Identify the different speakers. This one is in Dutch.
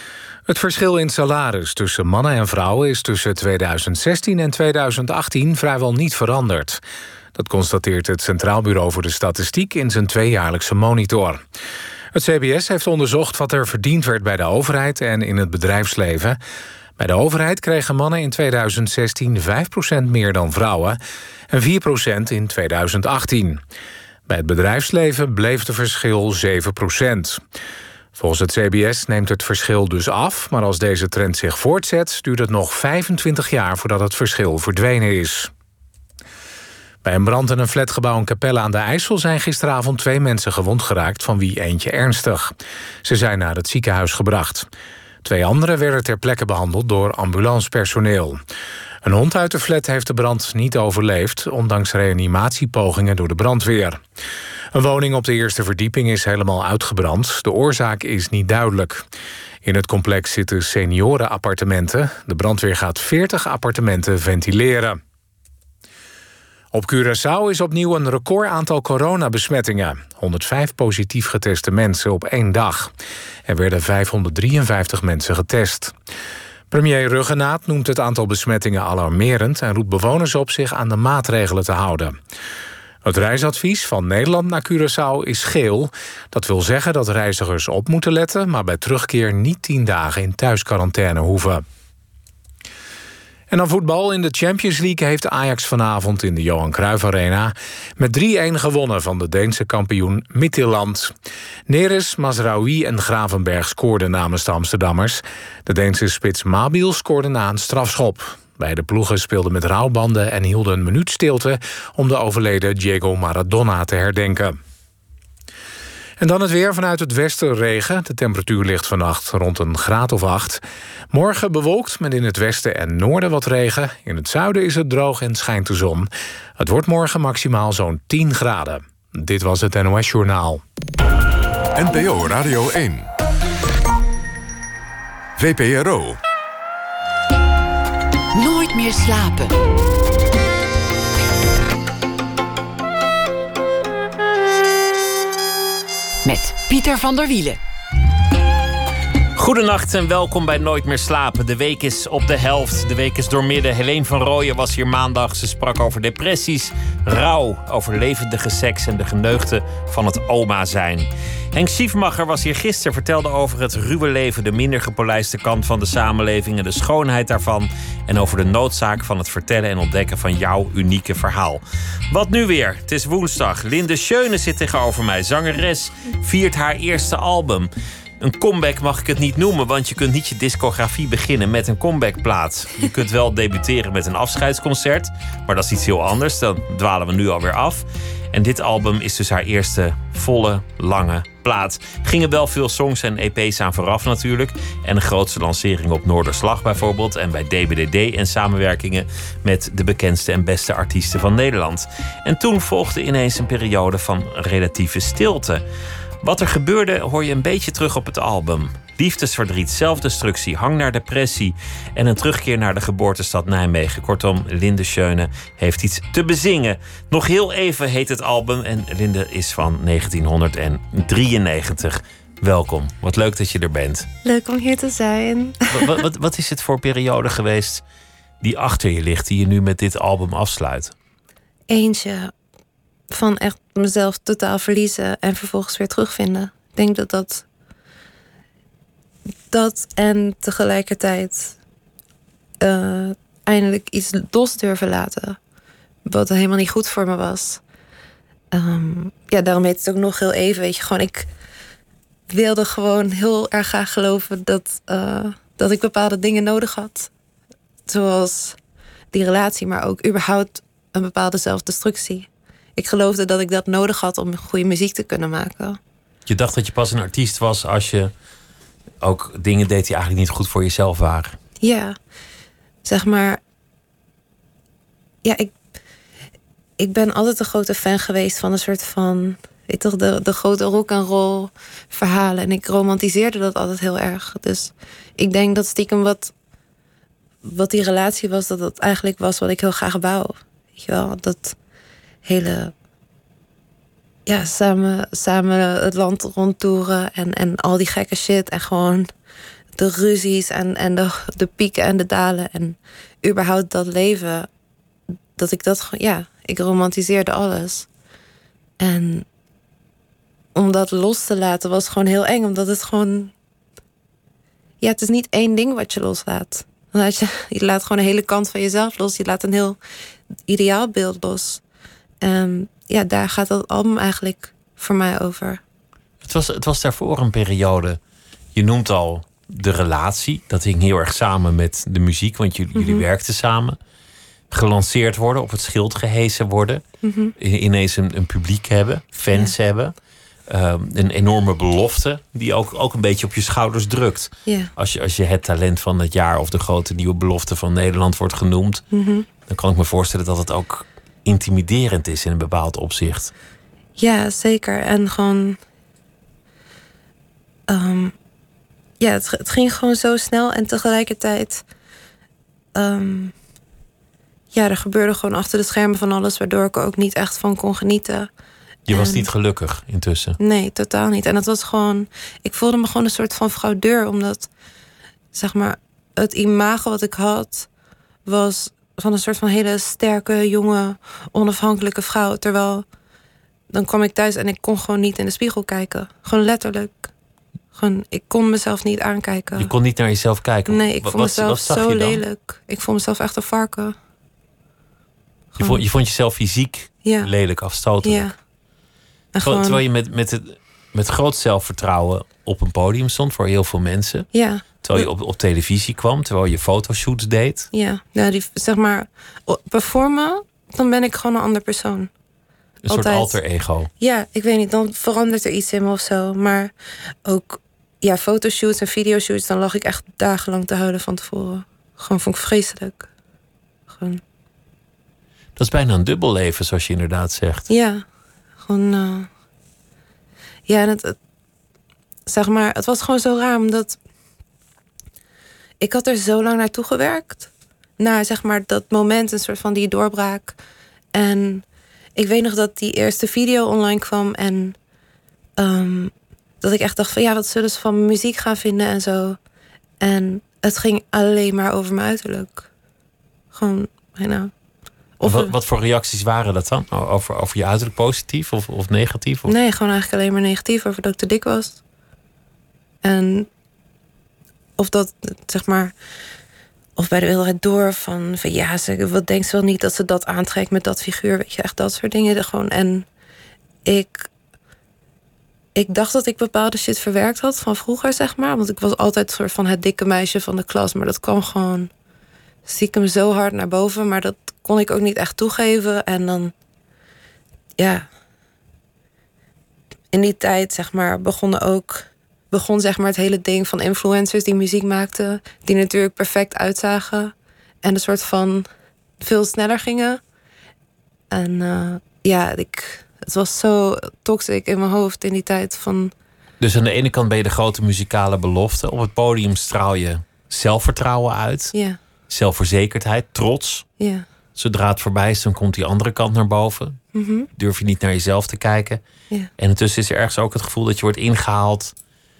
Speaker 1: Het verschil in salaris tussen mannen en vrouwen... is tussen 2016 en 2018 vrijwel niet veranderd. Dat constateert het Centraal Bureau voor de Statistiek... in zijn tweejaarlijkse monitor. Het CBS heeft onderzocht wat er verdiend werd bij de overheid... en in het bedrijfsleven. Bij de overheid kregen mannen in 2016 5% meer dan vrouwen... en 4% in 2018. Bij het bedrijfsleven bleef de verschil 7% Volgens het CBS neemt het verschil dus af, maar als deze trend zich voortzet, duurt het nog 25 jaar voordat het verschil verdwenen is. Bij een brand in een flatgebouw in Capelle aan de IJssel zijn gisteravond twee mensen gewond geraakt, van wie eentje ernstig. Ze zijn naar het ziekenhuis gebracht. Twee anderen werden ter plekke behandeld door ambulancepersoneel. Een hond uit de flat heeft de brand niet overleefd... ondanks reanimatiepogingen door de brandweer. Een woning op de eerste verdieping is helemaal uitgebrand. De oorzaak is niet duidelijk. In het complex zitten seniorenappartementen. De brandweer gaat 40 appartementen ventileren. Op Curaçao is opnieuw een record aantal coronabesmettingen. 105 positief geteste mensen op één dag. Er werden 553 mensen getest. Premier Ruggenaat noemt het aantal besmettingen alarmerend... en roept bewoners op zich aan de maatregelen te houden. Het reisadvies van Nederland naar Curaçao is geel. Dat wil zeggen dat reizigers op moeten letten... maar bij terugkeer niet tien dagen in thuisquarantaine hoeven. En dan voetbal. In de Champions League heeft Ajax vanavond in de Johan Cruijff Arena... met 3-1 gewonnen van de Deense kampioen Midtjylland. Neres, Mazraoui en Gravenberg scoorden namens de Amsterdammers. De Deense spits Mabiel scoorde na een strafschop. Beide ploegen speelden met rouwbanden en hielden een minuut stilte... om de overleden Diego Maradona te herdenken. En dan het weer vanuit het westen regen. De temperatuur ligt vannacht rond een graad of acht. Morgen bewolkt met in het westen en noorden wat regen. In het zuiden is het droog en schijnt de zon. Het wordt morgen maximaal zo'n 10 graden. Dit was het NOS Journaal.
Speaker 2: NPO Radio 1. VPRO.
Speaker 3: Nooit meer slapen. Met Pieter van der Wielen.
Speaker 4: Goedenacht en welkom bij Nooit meer slapen. De week is op de helft. De week is doormidden. Helene van Rooyen was hier maandag. Ze sprak over depressies, rouw, over levendige seks en de geneugten van het oma zijn. Henk Schiefmacher was hier gisteren, vertelde over het ruwe leven, de minder gepolijste kant van de samenleving en de schoonheid daarvan. En over de noodzaak van het vertellen en ontdekken van jouw unieke verhaal. Wat nu weer? Het is woensdag. Linde Schöne zit tegenover mij. Zangeres viert haar eerste album. Een comeback mag ik het niet noemen, want je kunt niet je discografie beginnen met een comebackplaat. Je kunt wel debuteren met een afscheidsconcert, maar dat is iets heel anders. Dan dwalen we nu alweer af. En dit album is dus haar eerste volle, lange plaat. Gingen wel veel songs en EP's aan vooraf natuurlijk. En een grootste lancering op Noorderslag bijvoorbeeld. En bij DBDD en samenwerkingen met de bekendste en beste artiesten van Nederland. En toen volgde ineens een periode van relatieve stilte. Wat er gebeurde hoor je een beetje terug op het album. Liefdesverdriet, zelfdestructie, hang naar depressie en een terugkeer naar de geboortestad Nijmegen. Kortom, Linde Schöne heeft iets te bezingen. Nog heel even heet het album en Linde is van 1993. Welkom, wat leuk dat je er bent.
Speaker 5: Leuk om hier te zijn.
Speaker 4: Wat, wat, wat is het voor periode geweest die achter je ligt, die je nu met dit album afsluit?
Speaker 5: Eentje van echt mezelf totaal verliezen en vervolgens weer terugvinden. Ik denk dat dat. Dat en tegelijkertijd uh, eindelijk iets los durven laten. Wat helemaal niet goed voor me was. Um, ja, daarom heet het ook nog heel even. Weet je, gewoon ik wilde gewoon heel erg graag geloven dat, uh, dat ik bepaalde dingen nodig had. Zoals die relatie, maar ook überhaupt een bepaalde zelfdestructie ik geloofde dat ik dat nodig had om goede muziek te kunnen maken.
Speaker 4: Je dacht dat je pas een artiest was als je ook dingen deed die eigenlijk niet goed voor jezelf waren.
Speaker 5: Ja, zeg maar. Ja, ik, ik ben altijd een grote fan geweest van een soort van. Weet toch, de, de grote rock en roll verhalen. En ik romantiseerde dat altijd heel erg. Dus ik denk dat stiekem wat, wat die relatie was, dat dat eigenlijk was wat ik heel graag wou. Weet je wel, dat hele ja, samen, samen het land rondtoeren en, en al die gekke shit. En gewoon de ruzies en, en de, de pieken en de dalen. En überhaupt dat leven. Dat ik dat ja, ik romantiseerde alles. En om dat los te laten was gewoon heel eng, omdat het gewoon. Ja, het is niet één ding wat je loslaat. Je, je laat gewoon een hele kant van jezelf los. Je laat een heel ideaalbeeld los. En ja, daar gaat dat album eigenlijk voor mij over.
Speaker 4: Het was, het was daarvoor een periode. Je noemt al de relatie. Dat hing heel erg samen met de muziek, want jullie, jullie werkten samen. Gelanceerd worden, op het schild gehezen worden. Ineens een, een publiek hebben, fans hebben. Ehm, een enorme belofte die ook, ook een beetje op je schouders drukt.
Speaker 5: Ja.
Speaker 4: Als, je, als je het talent van het jaar of de grote nieuwe belofte van Nederland wordt genoemd, dan kan ik me voorstellen dat het ook intimiderend is in een bepaald opzicht.
Speaker 5: Ja, zeker. En gewoon. ehm, ja, het, het ging gewoon zo snel en tegelijkertijd. ehm, ja, er gebeurde gewoon achter de schermen van alles, waardoor ik er ook niet echt van kon genieten.
Speaker 4: Je was niet gelukkig intussen.
Speaker 5: Nee, totaal niet. En het was gewoon. Ik voelde me gewoon een soort van fraudeur, omdat zeg maar het imago wat ik had was van een soort van hele sterke, jonge, onafhankelijke vrouw. Terwijl dan kwam ik thuis en ik kon gewoon niet in de spiegel kijken. Gewoon letterlijk. Gewoon, ik kon mezelf niet aankijken.
Speaker 4: Je kon niet naar jezelf kijken.
Speaker 5: Nee, ik
Speaker 4: Wat-
Speaker 5: vond mezelf zo lelijk. Ik vond mezelf echt een varken.
Speaker 4: Je vond, je vond jezelf fysiek
Speaker 5: Ja.
Speaker 4: lelijk, afstotelijk.
Speaker 5: Ja. En
Speaker 4: Terwijl,
Speaker 5: gewoon,
Speaker 4: terwijl je met, met, het, met groot zelfvertrouwen op een podium stond voor heel veel mensen.
Speaker 5: ja.
Speaker 4: Terwijl je op, op televisie kwam, terwijl je fotoshoots deed.
Speaker 5: Ja, nou, die, zeg maar, performen, dan ben ik gewoon een ander persoon.
Speaker 4: Een
Speaker 5: Altijd.
Speaker 4: soort alter ego.
Speaker 5: Ja, ik weet niet, dan verandert er iets in me of zo. Maar ook, ja, fotoshoots en videoshoots, dan lag ik echt dagenlang te huilen van tevoren. Gewoon vond ik vreselijk. Gewoon,
Speaker 4: Dat is bijna een dubbel leven, zoals je inderdaad zegt.
Speaker 5: ja, gewoon, eh, ja, en het, het- zeg maar, het was gewoon zo raar, omdat ik had er zo lang naartoe gewerkt. Naar, zeg maar, dat moment, een soort van die doorbraak. En ik weet nog dat die eerste video online kwam en ehm, dat ik echt dacht van ja, wat zullen ze van muziek gaan vinden en zo. En het ging alleen maar over mijn uiterlijk. Gewoon, bijna. Of
Speaker 4: wat, wat voor reacties waren dat dan? Over, over je uiterlijk positief of, of negatief? Of?
Speaker 5: Nee, gewoon eigenlijk alleen maar negatief over dat ik te dik was. En of dat, zeg maar, of bij de wilderheid door van, van ja, ze, wat denkt ze wel niet dat ze dat aantrekt met dat figuur, weet je, echt dat soort dingen. Gewoon. En ik, ik dacht dat ik bepaalde shit verwerkt had van vroeger, zeg maar. Want ik was altijd soort van het dikke meisje van de klas, maar dat kwam gewoon stiekem zo hard naar boven, maar dat kon ik ook niet echt toegeven. En dan, ja, in die tijd, zeg maar, begonnen ook, begon zeg maar het hele ding van influencers die muziek maakten, die natuurlijk perfect uitzagen en een soort van veel sneller gingen. En eh, ja, ik, het was zo toxic in mijn hoofd in die tijd van,
Speaker 4: Dus aan de ene kant ben je de grote muzikale belofte. Op het podium straal je zelfvertrouwen uit.
Speaker 5: ja,
Speaker 4: Zelfverzekerdheid, trots.
Speaker 5: ja,
Speaker 4: Zodra het voorbij is, dan komt die andere kant naar boven.
Speaker 5: mhm,
Speaker 4: Durf je niet naar jezelf te kijken.
Speaker 5: ja.
Speaker 4: En intussen is er ergens ook het gevoel dat je wordt ingehaald